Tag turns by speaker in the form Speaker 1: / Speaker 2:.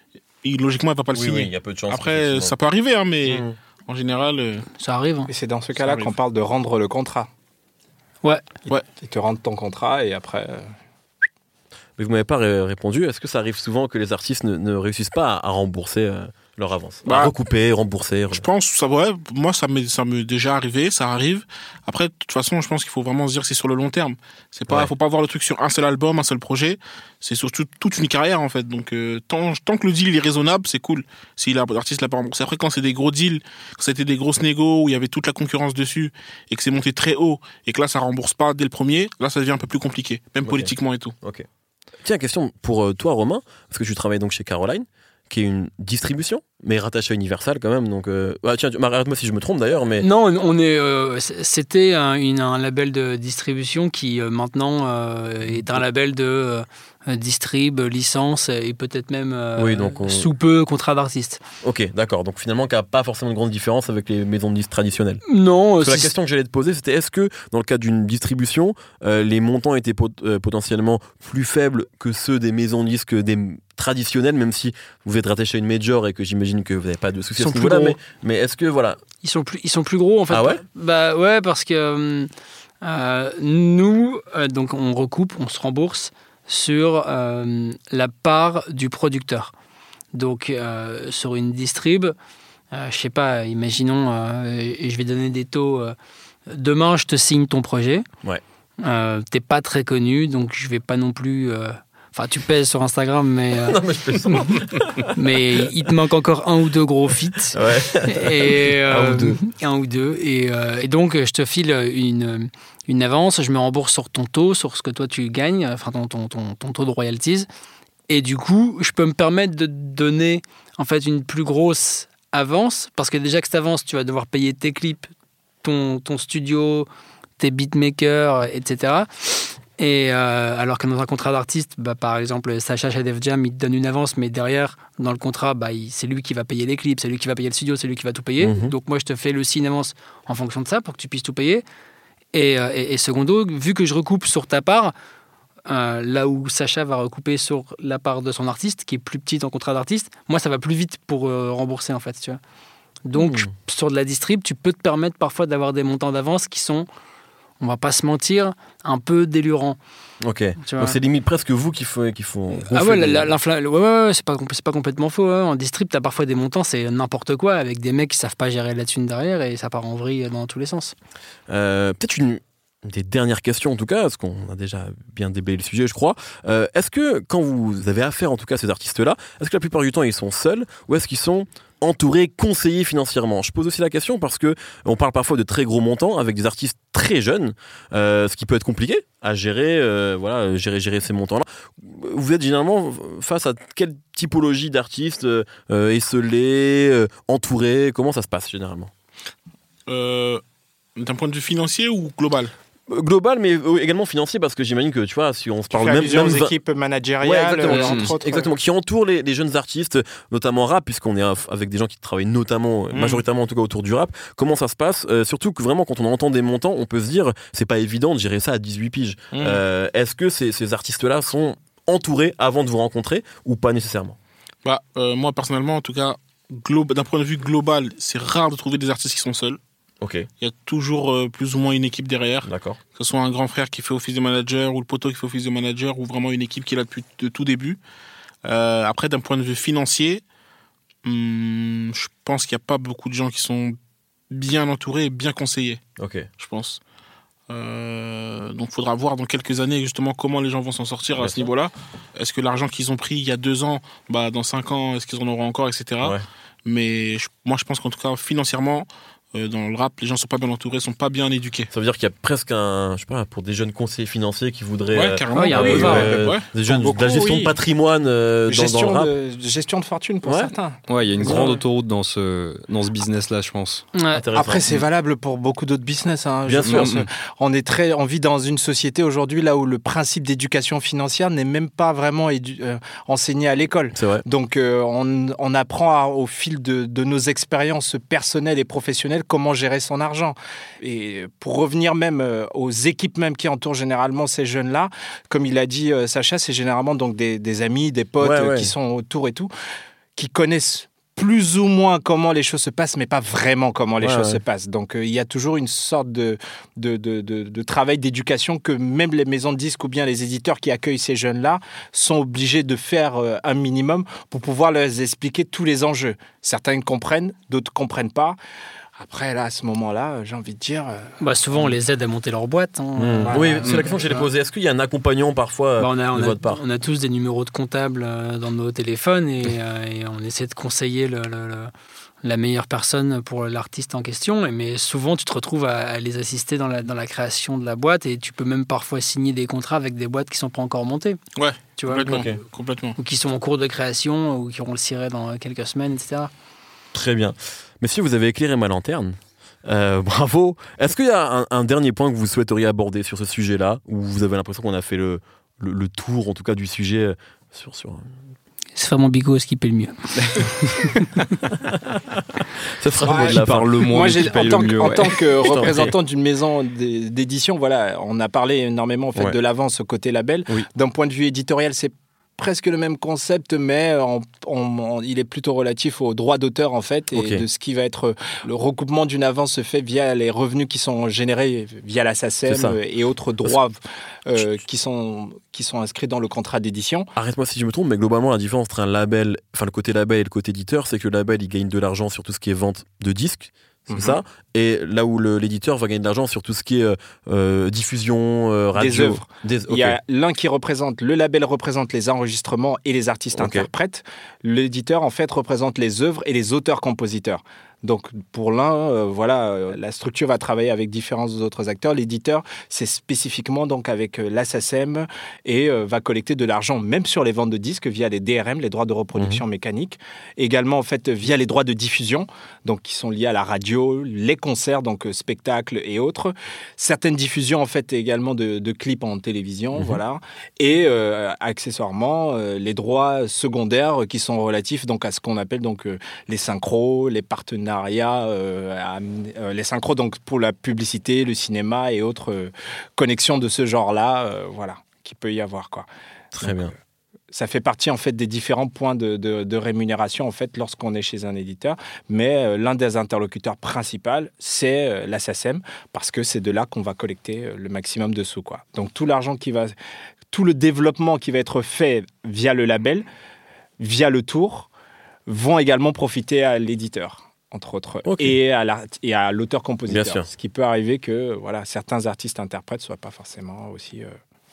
Speaker 1: et logiquement, il va pas le
Speaker 2: Oui,
Speaker 1: signer.
Speaker 2: oui, il y a peu de chance.
Speaker 1: Après, ça peut arriver, hein, mais
Speaker 2: Mmh.
Speaker 1: en général, euh,
Speaker 3: Ça arrive. hein.
Speaker 4: Et c'est dans ce cas-là qu'on parle de rendre le contrat.
Speaker 3: Ouais.
Speaker 4: Ils-
Speaker 1: Ouais.
Speaker 4: Ils te rendent ton contrat et après. euh,
Speaker 2: Mais vous m'avez pas ré- répondu. Est-ce que ça arrive souvent que les artistes ne, ne réussissent pas à, à rembourser euh, leur avance
Speaker 1: Bah,
Speaker 2: Recouper, rembourser.
Speaker 1: je pense, ça, ouais, moi, ça m'est, ça m'est déjà arrivé, ça arrive. Après, de toute façon, je pense qu'il faut vraiment se dire que c'est sur le long terme. C'est pas,
Speaker 2: Ouais.
Speaker 1: faut pas voir le truc sur un seul album, un seul projet. C'est surtout toute une carrière, en fait. Donc, euh, tant, tant que le deal est raisonnable, c'est cool. Si la- l'artiste l'a pas remboursé. Après, quand c'est des gros deals, quand c'était des grosses négos où il y avait toute la concurrence dessus et que c'est monté très haut et que là, ça rembourse pas dès le premier, là, ça devient un peu plus compliqué. Même politiquement et tout.
Speaker 2: Ok. Tiens, question pour euh, toi, Romain, parce que tu travailles donc chez Caroline, qui est une distribution, mais rattachée à Universal quand même. Donc, euh, ah, tiens, arrête-moi si je me trompe d'ailleurs, mais
Speaker 3: Non, on est. euh, C'était un, label de distribution qui euh, maintenant euh, est un label de distrib, licence et peut-être même euh,
Speaker 2: Oui, donc on-
Speaker 3: sous peu contrat d'artiste.
Speaker 2: ok, d'accord. Donc finalement, qu'il n'y a pas forcément de grande différence avec les maisons de disques traditionnelles.
Speaker 3: Non,
Speaker 2: Parce que la
Speaker 3: si-
Speaker 2: question que j'allais te poser, c'était est-ce que dans le cas d'une distribution, euh, les montants étaient pot- euh, potentiellement plus faibles que ceux des maisons de disques des traditionnelles, même si vous êtes rattaché à une major et que j'imagine que vous n'avez pas de soucis
Speaker 3: Ils
Speaker 2: à ce niveau-là. Mais, mais est-ce que voilà,
Speaker 3: ils sont plus, ils sont plus gros en fait.
Speaker 2: Ah ouais?
Speaker 3: Bah ouais, parce que euh, euh, nous, euh, donc on recoupe, on se rembourse sur euh, la part du producteur. Donc euh, sur une distrib, euh, je sais pas, imaginons, euh, je vais donner des taux. demain, je te signe ton projet.
Speaker 2: Ouais.
Speaker 3: T'es pas très connu, donc je vais pas non plus. Euh, Enfin, tu pèses sur Instagram, mais, euh,
Speaker 2: non mais je ça.
Speaker 3: mais il te manque encore un ou deux gros feats.
Speaker 2: Ouais.
Speaker 3: Et,
Speaker 2: Un
Speaker 3: euh,
Speaker 2: ou deux.
Speaker 3: un ou deux. Et, euh, et donc, je te file une, une avance, je me rembourse sur ton taux, sur ce que toi tu gagnes, enfin ton, ton, ton, ton taux de royalties. Et du coup, je peux me permettre de te donner en fait une plus grosse avance, parce que déjà que cette avance, tu vas devoir payer tes clips, ton, ton studio, tes beatmakers, etc. Et euh, alors que dans un contrat d'artiste, bah, par exemple, Sacha chez Def Jam, il te donne une avance, mais derrière, dans le contrat, bah, c'est lui qui va payer les clips, c'est lui qui va payer le studio, c'est lui qui va tout payer.
Speaker 2: Mhm.
Speaker 3: Donc moi, je te fais le signe avance en fonction de ça pour que tu puisses tout payer. Et, euh, et, et secondo, vu que je recoupe sur ta part, euh, là où Sacha va recouper sur la part de son artiste, qui est plus petite en contrat d'artiste, moi, ça va plus vite pour euh, rembourser, en fait, tu vois. Donc, je- sur de la distrib, tu peux te permettre parfois d'avoir des montants d'avance qui sont, on va pas se mentir, un peu délurants.
Speaker 2: Ok. Donc c'est limite presque vous qui faut.
Speaker 3: Ah ouais, la- la- l'infla- ouais, ouais, ouais, c'est pas, compl- c'est pas complètement faux. hein. En distrib, t'as parfois des montants, c'est n'importe quoi, avec des mecs qui savent pas gérer la thune derrière et ça part en vrille dans tous les sens.
Speaker 2: Euh, Peut-être une des dernières questions en tout cas, parce qu'on a déjà bien déblayé le sujet, je crois. Euh, est-ce que quand vous avez affaire en tout cas à ces artistes-là, est-ce que la plupart du temps ils sont seuls ou est-ce qu'ils sont entourés, conseillés financièrement. Je pose aussi la question parce que on parle parfois de très gros montants avec des artistes très jeunes, euh, ce qui peut être compliqué à gérer, euh, voilà, gérer, gérer ces montants-là. Vous êtes généralement face à quelle typologie d'artistes euh, euh, esselés, euh, entourés? Comment ça se passe généralement?
Speaker 1: Euh, D'un point de vue financier ou global?
Speaker 2: Global, mais euh, également financier, parce que j'imagine que tu vois, si on se parle même,
Speaker 4: même
Speaker 2: même
Speaker 4: équipes managériales,
Speaker 2: Ouais, exactement,
Speaker 4: euh,
Speaker 2: qui-
Speaker 4: entre autres.
Speaker 2: exactement, qui entourent les, les jeunes artistes, notamment rap, puisqu'on est avec des gens qui travaillent notamment, euh,
Speaker 4: Mm.
Speaker 2: majoritairement en tout cas autour du rap. Comment ça se passe Euh, Surtout que vraiment, quand on entend des montants, on peut se dire, c'est pas évident de gérer ça à 18 piges.
Speaker 1: Mmh.
Speaker 2: Euh, Est-ce que ces, ces artistes-là sont entourés avant de vous rencontrer ou pas nécessairement?
Speaker 1: Bah, euh, moi, personnellement, en tout cas, d'un point de vue global, c'est rare de trouver des artistes qui sont seuls.
Speaker 2: Ok,
Speaker 1: Il y a toujours euh, plus ou moins une équipe derrière,
Speaker 2: d'accord.
Speaker 1: que ce soit un grand frère qui fait office de manager ou le poteau qui fait office de manager ou vraiment une équipe qui est là depuis de tout début. Euh, après, d'un point de vue financier, hum, je pense qu'il n'y a pas beaucoup de gens qui sont bien entourés et bien conseillés,
Speaker 2: Ok.
Speaker 1: je pense. Euh, donc, faudra voir dans quelques années justement comment les gens vont s'en sortir à ce niveau-là. Est-ce que l'argent qu'ils ont pris il y a deux ans, bah, dans cinq ans, est-ce qu'ils en auront encore, etc.
Speaker 2: Ouais.
Speaker 1: Mais je- moi, je pense qu'en tout cas, financièrement, dans le rap, les gens sont pas bien entourés, sont pas bien éduqués.
Speaker 2: Ça veut dire qu'il y a presque un, je sais pas, pour des jeunes conseillers financiers qui voudraient.
Speaker 1: Ouais,
Speaker 2: euh,
Speaker 1: carrément.
Speaker 3: Ouais, il y a un
Speaker 2: euh,
Speaker 1: ouais.
Speaker 2: des jeunes,
Speaker 4: Pour
Speaker 2: de la
Speaker 4: beaucoup,
Speaker 2: gestion
Speaker 4: oui.
Speaker 2: de patrimoine euh, dans, dans
Speaker 4: gestion,
Speaker 2: le rap.
Speaker 4: de, gestion de fortune pour
Speaker 2: Ouais.
Speaker 4: certains.
Speaker 5: Ouais, il y a une
Speaker 2: Ouais.
Speaker 5: grande autoroute dans ce, dans ce business-là, je pense.
Speaker 4: Après, c'est valable pour beaucoup d'autres business. hein,
Speaker 2: Bien sûr.
Speaker 4: pense. On est très, on vit dans une société aujourd'hui là où le principe d'éducation financière n'est même pas vraiment euh, enseigné à l'école.
Speaker 2: C'est vrai.
Speaker 4: Donc, euh, on, on apprend à- au fil de, de nos expériences personnelles et professionnelles comment gérer son argent. Et pour revenir même euh, aux équipes même qui entourent généralement ces jeunes-là, comme il a dit euh, Sacha, c'est généralement donc des, des amis, des potes
Speaker 2: Ouais,
Speaker 4: euh,
Speaker 2: ouais.
Speaker 4: qui sont autour et tout, qui connaissent plus ou moins comment les choses se passent, mais pas vraiment comment les
Speaker 2: Ouais,
Speaker 4: choses
Speaker 2: ouais.
Speaker 4: se passent. Donc euh, il y a toujours une sorte de, de, de, de- de travail d'éducation que même les maisons de disques ou bien les éditeurs qui accueillent ces jeunes-là sont obligés de faire euh, un minimum pour pouvoir leur expliquer tous les enjeux. Certains comprennent, d'autres comprennent pas. Après, là, à ce moment-là, j'ai envie de dire... euh,
Speaker 3: Bah, souvent, on les aide à monter leur boîte. hein.
Speaker 2: Mmh.
Speaker 4: Voilà.
Speaker 2: Oui, c'est la question que j'allais poser. Est-ce qu'il y a un accompagnement parfois
Speaker 3: Bah, on, a,
Speaker 2: de
Speaker 3: on, a,
Speaker 2: votre part?
Speaker 3: on a tous des numéros de comptables euh, dans nos téléphones et, euh, et on essaie de conseiller le- le- le- la meilleure personne pour l'artiste en question. Mais souvent, tu te retrouves à, à les assister dans la, dans la création de la boîte et tu peux même parfois signer des contrats avec des boîtes qui sont pas encore montées.
Speaker 1: Ouais,
Speaker 3: Tu vois,
Speaker 1: complètement.
Speaker 3: ou qui sont en cours de création ou qui auront le ciré dans quelques semaines, etc.
Speaker 2: Très bien. Messieurs, vous avez éclairé ma lanterne. Euh, bravo. Est-ce qu'il y a un, un dernier point que vous souhaiteriez aborder sur ce sujet-là, où vous avez l'impression qu'on a fait le, le, le tour, en tout cas, du sujet euh, sur, sur...
Speaker 3: C'est vraiment Bigo ce qui paye le mieux.
Speaker 2: Ça sera le
Speaker 4: Ouais,
Speaker 2: mot de la
Speaker 5: Qui
Speaker 2: fin.
Speaker 5: parle le moins,
Speaker 4: Moi, en,
Speaker 5: paye le
Speaker 4: tant que,
Speaker 5: mieux.
Speaker 4: en
Speaker 5: ouais.
Speaker 4: tant que représentant d'une maison d'é- d'édition, voilà, on a parlé énormément en fait
Speaker 2: Ouais.
Speaker 4: de l'avance côté label.
Speaker 2: Oui.
Speaker 4: D'un point de vue éditorial, c'est presque le même concept, mais il est plutôt relatif aux droits d'auteur en fait et de ce qui va être le recoupement d'une avance se fait via les revenus qui sont générés via la SACEM
Speaker 2: ça.
Speaker 4: et autres droits euh, qui sont qui sont inscrits dans le contrat d'édition.
Speaker 2: Arrête-moi si je me trompe, mais globalement, la différence entre un label, enfin le côté label et le côté éditeur, c'est que le label, il gagne de l'argent sur tout ce qui est vente de disques, c'est
Speaker 4: Mhm.
Speaker 2: ça Et là où l'éditeur va gagner de l'argent sur tout ce qui est euh, euh, diffusion, euh, radio.
Speaker 4: œuvres.
Speaker 2: Des
Speaker 4: Il y a l'un qui représente, le label représente les enregistrements et les artistes interprètes. L'éditeur, en fait, représente les œuvres et les auteurs-compositeurs. Donc, pour l'un, euh, voilà, euh, la structure va travailler avec différents autres acteurs. L'éditeur, c'est spécifiquement donc avec euh, l'ASSACEM et va collecter de l'argent, même sur les ventes de disques, via les DRM, les droits de reproduction mécanique. Également, en fait, via les droits de diffusion, donc qui sont liés à la radio, les concerts, donc spectacles et autres. Certaines diffusions, en fait, également de, de clips en télévision,
Speaker 2: Mhm.
Speaker 4: voilà. Et euh, accessoirement, euh, les droits secondaires qui sont relatifs donc à ce qu'on appelle donc les synchros, les partenariats, euh, à- euh, les synchros donc pour la publicité, le cinéma et autres euh, connexions de ce genre-là, voilà, qui peut y avoir quoi.
Speaker 2: Très
Speaker 4: Donc,
Speaker 2: bien.
Speaker 4: ça fait partie en fait des différents points de, de- de rémunération en fait lorsqu'on est chez un éditeur. Mais euh, l'un des interlocuteurs principaux, c'est euh, la SACEM parce que c'est de là qu'on va collecter euh, le maximum de sous quoi. Donc tout l'argent qui va, tout le développement qui va être fait via le label, via le tour, vont également profiter à l'éditeur entre autres et à l'auteur-compositeur. Ce qui peut arriver que voilà certains artistes interprètes soient pas forcément aussi